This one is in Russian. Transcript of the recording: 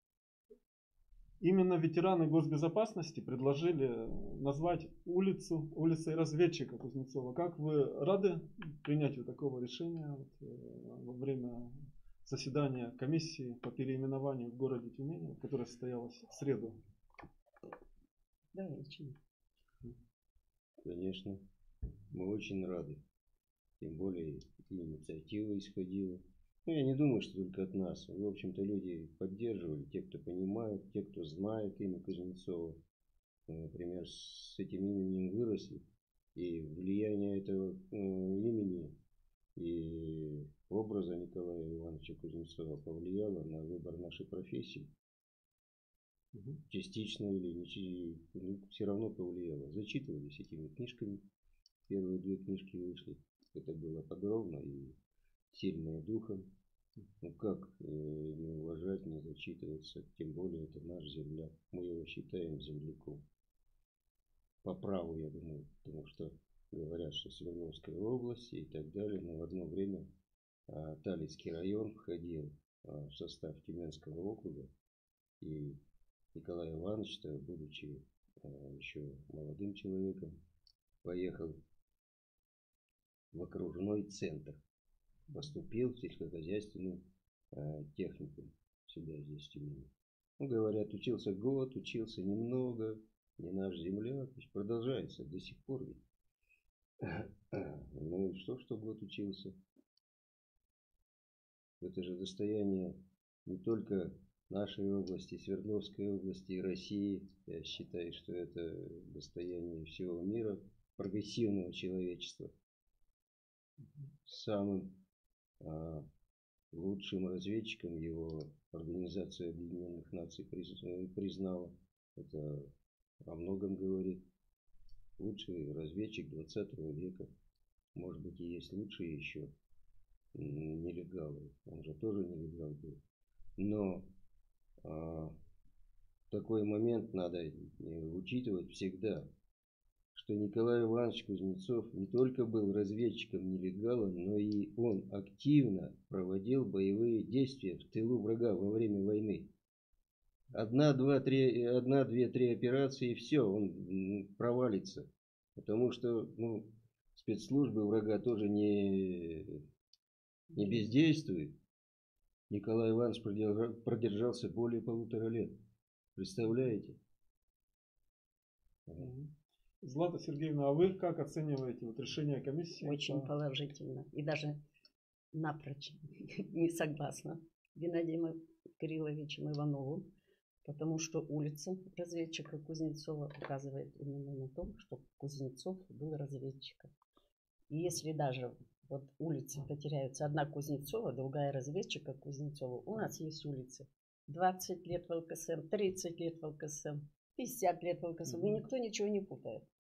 именно ветераны госбезопасности предложили назвать улицу улицей разведчика Кузнецова. Как вы рады принятию такого решения вот, э, во время заседания комиссии по переименованию в городе Тюмени, которое состоялось в среду? Да, Конечно, мы очень рады. Тем более инициатива исходила. Ну, я не думаю, что только от нас. В общем-то, люди поддерживали, те, кто понимают, те, кто знает имя Кузнецова. Например, с этим именем выросли. И влияние этого э, имени и образа Николая Ивановича Кузнецова повлияло на выбор нашей профессии. Угу. Частично или не, ну, все равно повлияло. Зачитывались этими книжками. Первые две книжки вышли. Это было подробно и сильное духом. Ну как э, не уважать, не зачитываться, тем более это наш земляк. Мы его считаем земляком. По праву, я думаю, потому что говорят, что Свердловская область и так далее, но в одно время а, Талицкий район входил а, в состав Тюменского округа, и Николай Иванович, будучи а, еще молодым человеком, поехал в окружной центр. Поступил в сельскохозяйственную э, технику сюда, здесь, в Тюмени. Ну, говорят, учился год, учился немного, не наш земляк, продолжается до сих пор ведь. Ну что, что год учился? Это же достояние не только нашей области, Свердловской области и России. Я считаю, что это достояние всего мира, прогрессивного человечества самым а, лучшим разведчиком его Организация Объединенных Наций э, признала. Это о многом говорит. Лучший разведчик 20 века. Может быть и есть лучшие еще нелегалы. Он же тоже нелегал был. Но а, такой момент надо э, учитывать всегда что Николай Иванович Кузнецов не только был разведчиком-нелегалом, но и он активно проводил боевые действия в тылу врага во время войны. Одна, два, три, одна, две, три операции и все, он провалится. Потому что ну, спецслужбы врага тоже не, не бездействуют. Николай Иванович продержался более полутора лет. Представляете? Злата Сергеевна, а вы как оцениваете вот решение комиссии? Очень положительно. И даже напрочь не согласна Геннадием Кирилловичем Ивановым, потому что улица разведчика Кузнецова указывает именно на том, что Кузнецов был разведчиком. И если даже вот улицы потеряются, одна Кузнецова, другая разведчика Кузнецова, у нас есть улицы 20 лет в ЛКСМ, 30 лет в ЛКСМ, 50 лет в ЛКСМ, и никто ничего не путает.